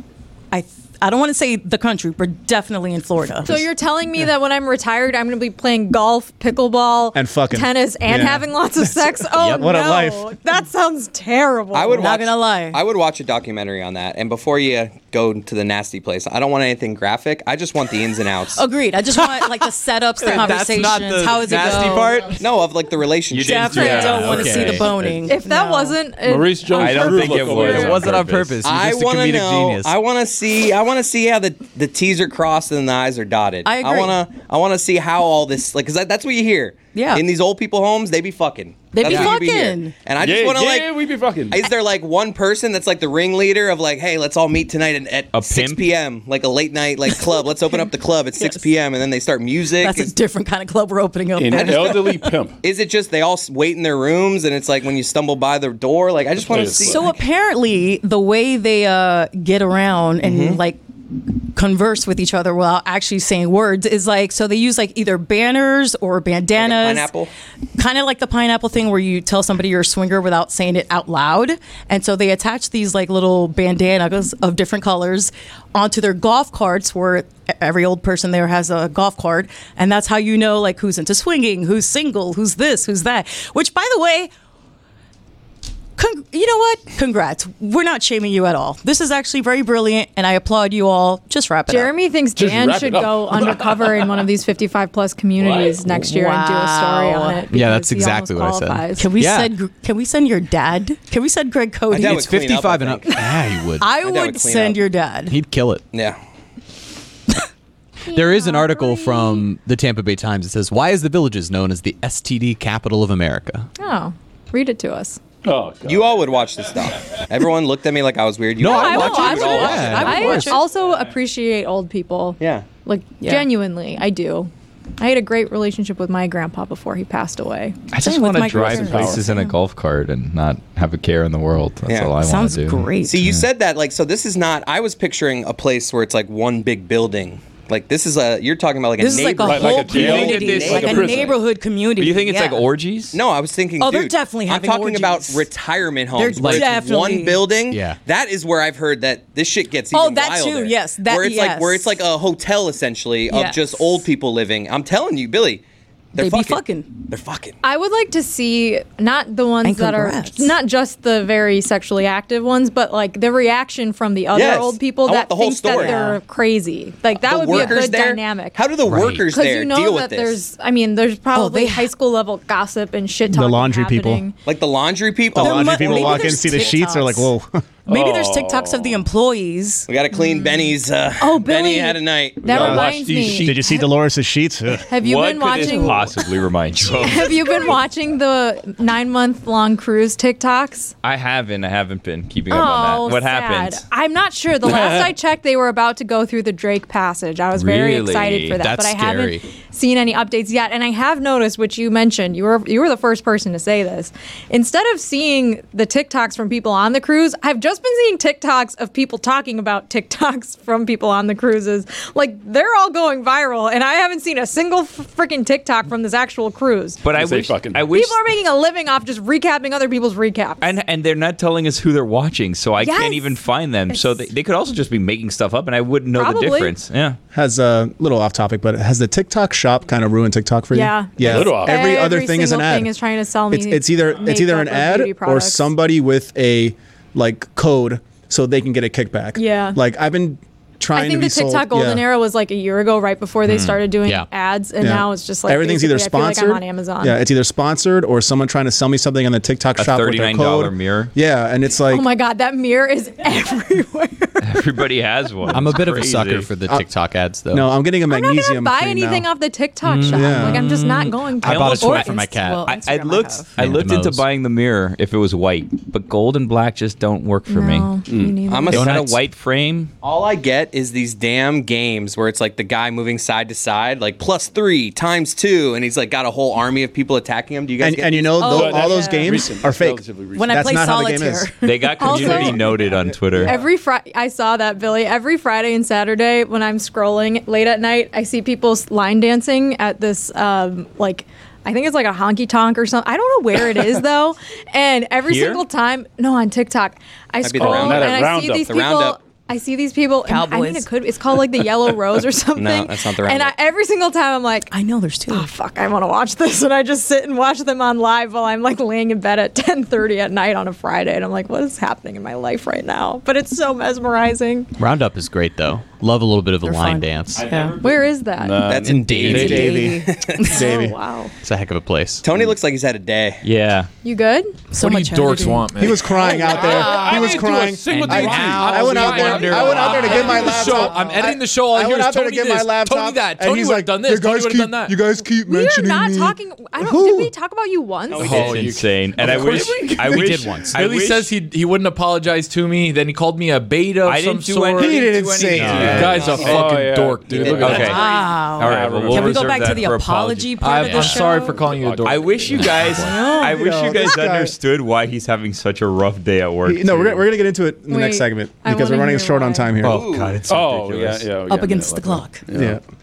I I don't want to say the country, but definitely in Florida. So you're telling me that when I'm retired, I'm going to be playing golf, pickleball, And fucking. tennis, and Yeah. having lots of sex. Oh Yep. What a no, life. that sounds terrible. I would watch, Not gonna lie. I would watch a documentary on that. And before you go to the nasty place, I don't want anything graphic. I just want the ins and outs. Agreed. I just want like the setups, the conversations. How is it go? No, of like the relationship. Definitely Yeah, don't want to okay. see the boning. If that No. wasn't it, Maurice Jones. I don't Drew think look it over was. there. It wasn't on purpose. You're I just a want to comedic know. genius. I want to see. I want to see how the the T's are crossed and the I's are dotted. I agree. want to. I want to see how all this like because that, that's what you hear. Yeah. In these old people homes, they be fucking. They That's be what you hearing. fucking. and I Yeah, just want to yeah, like. we be fucking. is there like one person that's like the ringleader of like, hey, let's all meet tonight at, at A 6 pimp? p.m. like a late night like club. Let's open up the club at 6 p.m. and then they start music. That's a is, different kind of club we're opening up. An there. elderly pimp. is it just they all s- wait in their rooms and it's like when you stumble by the door? Like I just want to place. see. So apparently, the way they uh, get around and like converse with each other without actually saying words is like so they use like either banners or bandanas, pineapple? kind of like the pineapple thing where you tell somebody you're a swinger without saying it out loud. And so they attach these like little bandanas of different colors onto their golf carts where every old person there has a golf cart and that's how you know like who's into swinging who's single who's this who's that which by the way Con- you know what? Congrats. We're not shaming you at all. This is actually very brilliant, and I applaud you all. Just wrap it up. Jeremy thinks Just Dan wrap should it up. go undercover in one of these 55 plus communities What? next year and do a story on it. Yeah, because that's he exactly almost what I said. qualifies. Can we Yeah. send? Can we send your dad? Can we send Greg Cody? That it's would clean up, 55 I and up. think. Yeah, you would. I would would, clean send up. your dad. He'd kill it. Yeah. There is an article from the Tampa Bay Times that says, Why is the villages known as the STD capital of America? Oh, read it to us. Oh, God. You all would watch this stuff. Everyone looked at me like I was weird. You No, all I would won't. watch I it. You all won't. watch it. Yeah. I of course. also appreciate old people. Yeah. Like, genuinely, I do. I had a great relationship with my grandpa before he passed away. I just Same with want to my drive grandparents. places in a golf cart and not have a care in the world. That's Yeah. all I want Sounds to do. great. See, you said that like so. This is not. I was picturing a place where it's like one big building. Like this is a. You're talking about like a this is like a neighborhood. Like- whole like a jail? community, Like a like, a, prison. neighborhood community. Do you think it's like yeah. orgies? no, I was thinking. Oh, they're dude, definitely I'm having talking about orgies. retirement homes. They're where it's definitely- one building. Yeah. That is where I've heard that this shit gets. Oh, even that too, wilder. yes, that- where it's like where it's yes. like a hotel essentially of Yes. just old people living. I'm telling you, Billy. They're They be fucking. fucking. They're fucking. I would like to see not the ones And that are congrats. not just the very sexually active ones, but like the reaction from the other Yes. old people I want that the whole think story. that they're Yeah. crazy. Like that the would be a workers good there. dynamic. How do the workers because there you know deal that with this? Oh, there's, I mean, there's probably they- high school level gossip and shit talking. laundry people. happening. Like the laundry people. The Oh, laundry Laundry mu- people maybe walk in, there's see the sheets, are like, whoa. Maybe Oh. there's TikToks of the employees. We got to clean Benny's. Uh, Mm. Oh, Benny Billy. had a night. That gotta watch reminds these me. Did you see Dolores' sheets? Ugh. Have you what been could this watching? possibly remind you of? Have you been watching the nine month long cruise TikToks? I haven't. I haven't been keeping up Oh, on that. What sad. happened? I'm not sure. The last I checked, they were about to go through the Drake passage. I was very Really? excited for that, That's but I scary. haven't seen any updates yet. And I have noticed, which you mentioned, you were you were the first person to say this. Instead of seeing the TikToks from people on the cruise, I've just been seeing TikToks of people talking about TikToks from people on the cruises. Like they're all going viral, and I haven't seen a single freaking TikTok from this actual cruise. But I Say wish. fucking- I wish. people are making a living off just recapping other people's recaps. and and they're not telling us who they're watching, so I Yes. can't even find them. So they, they could also just be making stuff up, and I wouldn't know Probably. the difference. Yeah. has a little off topic, but has the TikTok shop kind of ruined TikTok for you? Yeah. yeah. Little off. Every, other Every thing is an single ad. thing is trying to sell me It's, it's either it's either an makeup or ad beauty or products. somebody with a like code so they can get a kickback. Yeah. Like I've been trying I think to be the TikTok sold. golden yeah. Hmm. era was like a year ago, right before they started doing Yeah. ads, and Yeah. now it's just like everything's either basically, I sponsored. feel like I'm on Amazon. Yeah, it's either sponsored or someone trying to sell me something on the TikTok A shop with their $39 code. mirror. Yeah, and it's like oh my god, that mirror is everywhere. Everybody has one. I'm a It's bit of a crazy. sucker for the Uh, TikTok ads, though. no, I'm getting a I'm not gonna magnesium. buy cream anything now. off the TikTok Mm. shop. yeah. Like I'm just not going. I to. bought a Or toy for my Inst- cat. well, I, I Instagram looked. have. I Named looked into Moe's. buying the mirror if it was white, but gold and black just don't work for me. No, Hmm. me neither. I'm a Don't have a Donuts. white frame. All I get is these damn games where it's like the guy moving side to side, like plus three times two, and he's like got a whole army of people attacking him. Do you guys And, get and you know, tho- Oh, all those yeah. games Recent, are fake. relatively recent. When I That's play not how the game solitaire, is. They got Also- community noted on Twitter. Every Friday, I saw that Billy. Every Friday and Saturday, when I'm scrolling late at night, I see people s- line dancing at this um, like. I think it's like a honky tonk or something. I don't know where it is though. And every Here? single time, no, on TikTok, I That'd be the scroll roundup. and Not a I see roundup, these the people. roundup. I see these people. and I Cowboys. think it could. It's called like the Yellow Rose or something. that's not the And I, roundup. every single time, I'm like, I know there's two. oh fuck, I want to watch this, and I just sit and watch them on live while I'm like laying in bed at 10:30 at night on a Friday, and I'm like, what is happening in my life right now? But it's so mesmerizing. Roundup is great, though. Love a little bit of a line fun. dance. yeah. Where is that? Um, that's in Davie. Davey. oh Davey. wow, It's a heck of a place. Tony looks like he's had a day. yeah. you good? So what much do you dorks energy. want, man? He was crying out there. He was didn't do a crying. single I, thing wrong. I went out there. I went out there to get my I'm editing the show. laptop. I'm editing the show. All I, I hear went is out there to Tony get my this, laptop. Tony that, and Tony he's would have like, done You this, Tony guys would have keep, done that. You guys keep We are mentioning not me. talking. I don't. Who? Did we talk about you once? It's Oh, you- insane, and I Of course wish I We wish did once. I Billy wish- says he he wouldn't apologize to me. Then he called me a beta. Of I didn't some do sort. anything. He didn't say You anything. guy's a Oh, fucking yeah. dork, dude. Yeah. Look at Okay. that. Ah. Wow. All right, well, we'll Can we go reserve back to that the for apology part I, of the I'm show? sorry for calling you a dork. I wish you guys. I wish No, you guys this guy- understood why he's having such a rough day at work. No, we're, too. gonna- we're going to get into it in the next Wait, segment I because we're wanna running hear short on why. time here. Oh God, it's Oh, yeah, ridiculous. yeah. yeah, Up against the like clock. Yeah.